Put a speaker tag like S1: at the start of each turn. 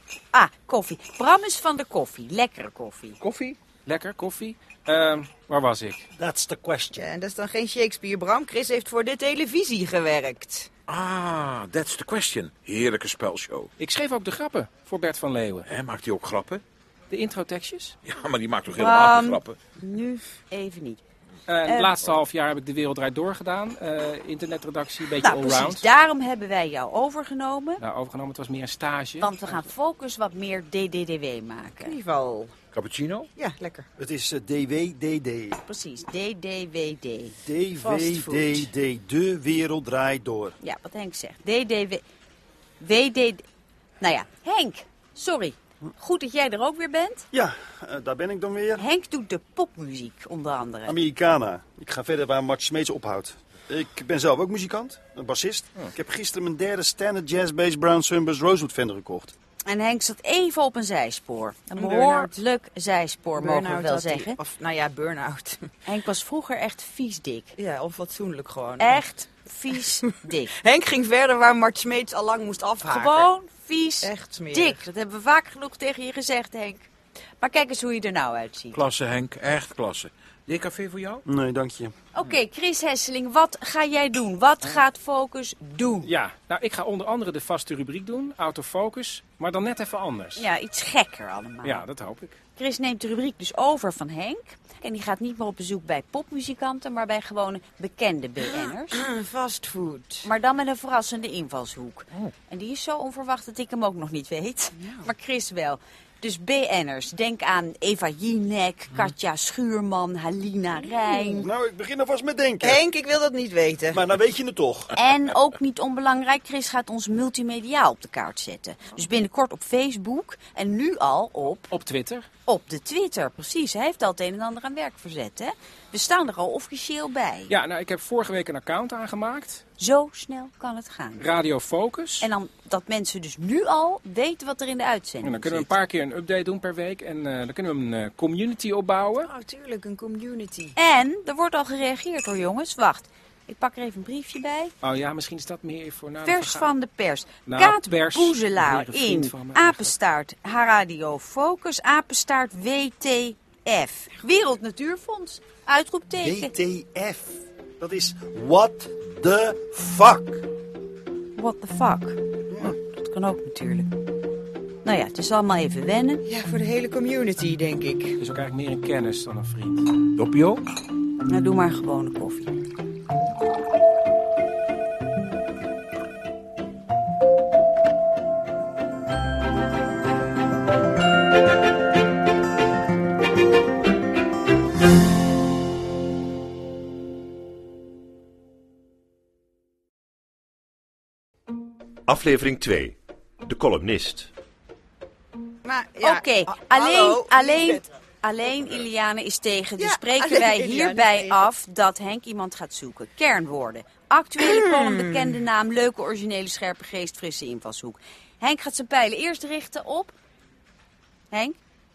S1: Ah, koffie. Bram is van de koffie. Lekkere koffie.
S2: Koffie? Lekker, koffie. Ehm, waar was ik?
S3: That's the question.
S4: Ja, en dat is dan geen Shakespeare, Bram. Chris heeft voor de televisie gewerkt.
S3: Ah, that's the question. Heerlijke spelshow.
S2: Ik schreef ook de grappen voor Bert van Leeuwen.
S3: Hè, maakt hij ook grappen?
S2: De introtekstjes.
S3: Ja, maar die maakt toch helemaal geen
S1: Ehm,
S3: grappen?
S1: Nu even niet.
S2: Eh
S1: Eh,
S2: het laatste half jaar heb ik de wereld draait door gedaan. Eh, internetredactie, een beetje
S1: Nou,
S2: allround.
S1: precies. Daarom hebben wij jou overgenomen.
S2: Nou, overgenomen, het was meer een stage.
S1: Want we gaan Focus wat meer DDDW maken.
S4: Knieval.
S3: Cappuccino?
S4: Oh. Ja, lekker.
S5: Het is eh, DWDD.
S1: Precies, DDWD. Fastfood.
S5: DWDD. De wereld draait door.
S1: Ja, wat Henk zegt. DDW... WDD... Nou ja, Henk, sorry. Goed dat jij er ook weer bent.
S5: Ja, eh, daar ben ik dan weer.
S1: Henk doet de popmuziek, onder andere.
S5: Americana. Ik ga verder waar Mart Smeets ophoudt. Ik ben zelf ook muzikant, een bassist. Ik heb gisteren mijn derde standard jazz bass Brown Sunburst Rosewood Fender gekocht.
S1: En Henk zat even op een zijspoor. Een
S4: burn-out.
S1: behoorlijk zijspoor, mogen we
S4: Burn-out
S1: wel
S4: had hij.
S1: zeggen.
S4: Of, nou ja, burn-out.
S1: Henk was vroeger echt vies dik.
S4: Ja, onfatsoenlijk gewoon.
S1: Echt vies dik.
S4: Henk ging verder waar Mart Smeets al lang moest afhaken.
S1: Gewoon vies
S4: Echt smerig.
S1: dik. Dat hebben we vaak genoeg tegen je gezegd, Henk. Maar kijk eens hoe je er nou uitziet.
S3: Klasse, Henk. Echt klasse. DKV voor jou?
S5: Nee, dank je.
S1: Oké, Chris Hesseling, wat ga jij doen? Wat gaat Focus doen?
S2: Ja, nou, ik ga onder andere de vaste rubriek doen, autofocus, maar dan net even anders.
S1: Ja, iets gekker allemaal.
S2: Ja, dat hoop ik.
S1: Chris neemt de rubriek dus over van Henk. En die gaat niet meer op bezoek bij popmuzikanten, maar bij gewone bekende BN'ers.
S4: Mm, Fastfood.
S1: Maar dan met een verrassende invalshoek. En die is zo onverwacht dat ik hem ook nog niet weet. Maar Chris wel. Dus BN'ers, denk aan Eva Jinek, Katja Schuurman, Halina Rijn.
S5: Nou, ik begin alvast met denken.
S4: Henk, ik wil dat niet weten.
S5: Maar dan weet je het toch.
S1: En ook niet onbelangrijk, Chris gaat ons multimediaal op de kaart zetten. Dus binnenkort op Facebook en nu al op,
S2: Op Twitter.
S1: op de Twitter. Precies, hij heeft al het een en ander aan werk verzet, hè? We staan er al officieel bij.
S2: Ja, nou, ik heb vorige week een account aangemaakt,
S1: Zo snel kan het gaan.
S2: Radio Focus.
S1: En dan dat mensen dus nu al weten wat er in de uitzending
S2: En dan kunnen we
S1: zit.
S2: een paar keer een update doen per week en eh, dan kunnen we een eh, community opbouwen.
S4: Oh, tuurlijk, een community.
S1: En er wordt al gereageerd hoor, jongens. Wacht, ik pak er even een briefje bij.
S2: Oh ja, misschien is dat meer voor... na de
S1: Vers
S2: vergadering.
S1: van de pers.
S2: Nou,
S1: Kaat
S2: pers,
S1: Boezelaar
S2: weer een vriend
S1: in
S2: van me.
S1: Apenstaart haar Radio Focus, Apenstaart WTF. Wereld Natuurfonds, uitroepteken.
S5: WTF. Dat is what the fuck.
S1: What the fuck. Oh, dat kan ook natuurlijk. Nou ja, het is allemaal even wennen.
S4: Ja, voor de hele community, denk ik.
S2: Het is ook eigenlijk meer een kennis dan een vriend.
S3: Doppio?
S1: Nou, doe maar een gewone koffie.
S6: Aflevering 2. De columnist.
S4: Maar Nou, ja,
S1: Oké,
S4: a-
S1: alleen,
S4: hallo,
S1: alleen,
S4: Lisbeth.
S1: alleen Iliane is tegen. Dus
S4: Ja,
S1: spreken
S4: alleen
S1: wij
S4: Iliane
S1: hierbij
S4: is tegen.
S1: af dat Henk iemand gaat zoeken. Kernwoorden. Actuele column, bekende naam, leuke originele scherpe geest, frisse invalshoek. Henk gaat zijn pijlen eerst richten op... Henk?